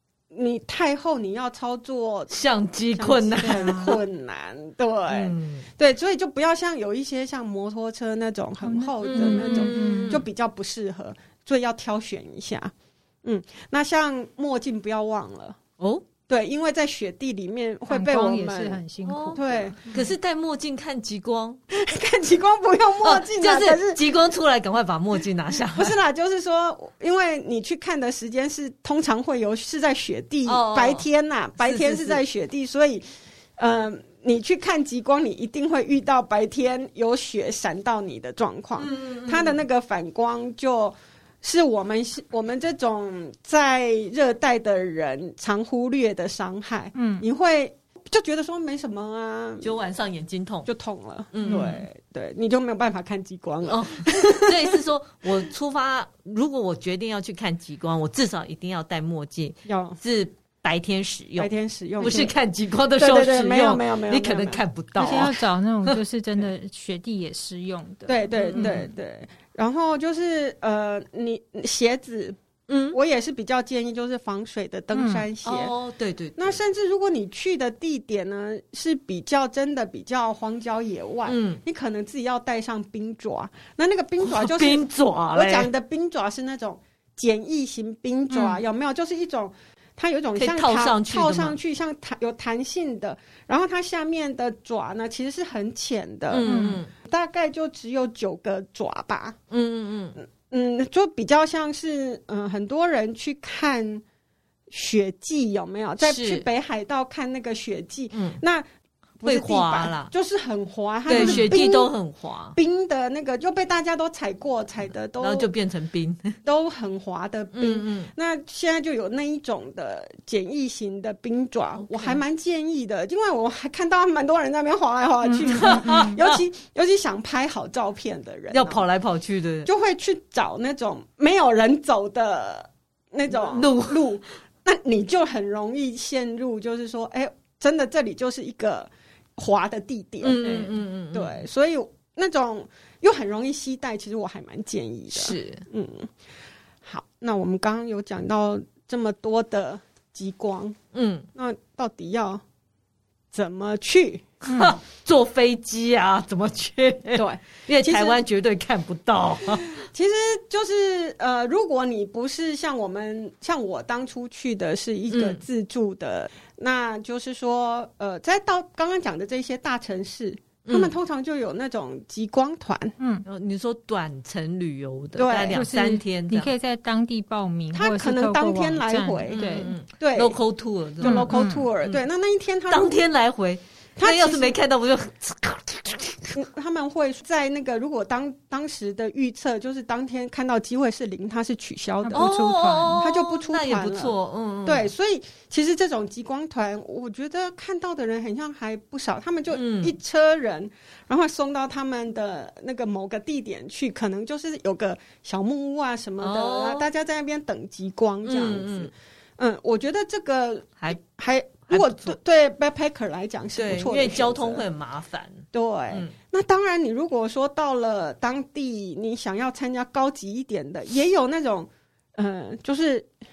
你太厚你要操作相机困难。很困难，对、嗯对，所以就不要像有一些像摩托车那种很厚的那种，哦嗯就比较不适合，所以要挑选一下。嗯，那像墨镜不要忘了，哦，对，因为在雪地里面会被反我光也是们很辛苦哦。对可是戴墨镜看极光，看极光不用墨镜、啊哦就可是是。极光出来，赶快把墨镜拿下来。 不是啦，就是说，因为你去看的时间是通常会有是在雪地，哦哦白天呐、白天是是在雪地，所以，嗯、你去看极光，你一定会遇到白天有雪闪到你的状况。嗯，嗯它的那个反光就是我们我们这种在热带的人常忽略的伤害，嗯，你会就觉得说没什么啊， 就晚上眼睛痛。就痛了，嗯对对，你就没有办法看极光了。哦，所以是说我出发，如果我决定要去看极光，我至少一定要戴墨镜，要是白天使用白，天使用不是看极光的 对时候对使对，用。没有没有没有，你可没能有。看不到而且要啊、找那种就是真的雪地也适用的。对对嗯对对，然后就是呃，你鞋子，嗯，我也是比较建议就是防水的登山鞋。哦，对对对那甚至如果你去的地点呢是比较真的比较荒郊野外，嗯，你可能自己要带上冰爪。那那个冰爪就是哦冰爪我嘞，讲的冰爪是那种简易型冰爪，有没有？就是一种它有一种嗯可以像套弹上去的套吗上去像弹有弹性的，然后它下面的爪呢其实是很浅的，嗯嗯大概就只有九个爪吧。嗯嗯嗯，嗯，就比较像是嗯、呃很多人去看雪季有没有？在是去北海道看那个雪季，嗯那不是会地滑板啦就是很滑，它对，就是雪地冰都很滑，冰的那个就被大家都踩过，踩的然都后就变成冰。都很滑的冰。嗯嗯，那现在就有那一种的简易型的冰爪 OK 我还蛮建议的，因为我还看到蛮多人在那边滑来滑去， 嗯尤其尤其想拍好照片的人、嗯啊要跑，来跑去的，就会去找那种没有人走的那种路路，那你就很容易陷入，就是说，哎、真的这里就是一个滑的地点，嗯嗯嗯嗯，对，所以那种又很容易携带，其实我还蛮建议的。是嗯，好，那我们刚刚有讲到这么多的极光，嗯，那到底要怎么去？嗯坐飞机啊，怎么去？对，因为其实台湾绝对看不 到。其实就是呃，如果你不是像我们像我当初去的是一个嗯自助的，那就是说呃，在到刚刚讲的这些大城市，嗯他们通常就有那种极光团，嗯，哦你说短程旅游的，对大概两就是三天这你样，可以在当地报名，他或者是可能透过当天网来站回嗯对，嗯对， local tour 这哎就种 local 嗯 tour，、对，那那一天他当天来回。他那要其是实没看到，不就嗯他们会在那个如果当当时的预测就是当天看到机会是零，它是取消的。不哦出团他哦就不出那也团不了错，嗯，嗯对，，所以其实这种极光团，我觉得看到的人很像还不少，他们就嗯一车人，然后送到他们的那个某个地点去，可能就是有个小木屋啊什么的，哦然后大家在那边等极光这样嗯子嗯。嗯我觉得这个还还还如果不错对对 backpacker 来讲是对，不因错的选择，为交通会很麻烦，对。嗯，那当然，你如果说到了当地，你想要参加高级一点的，也有那种，嗯、就是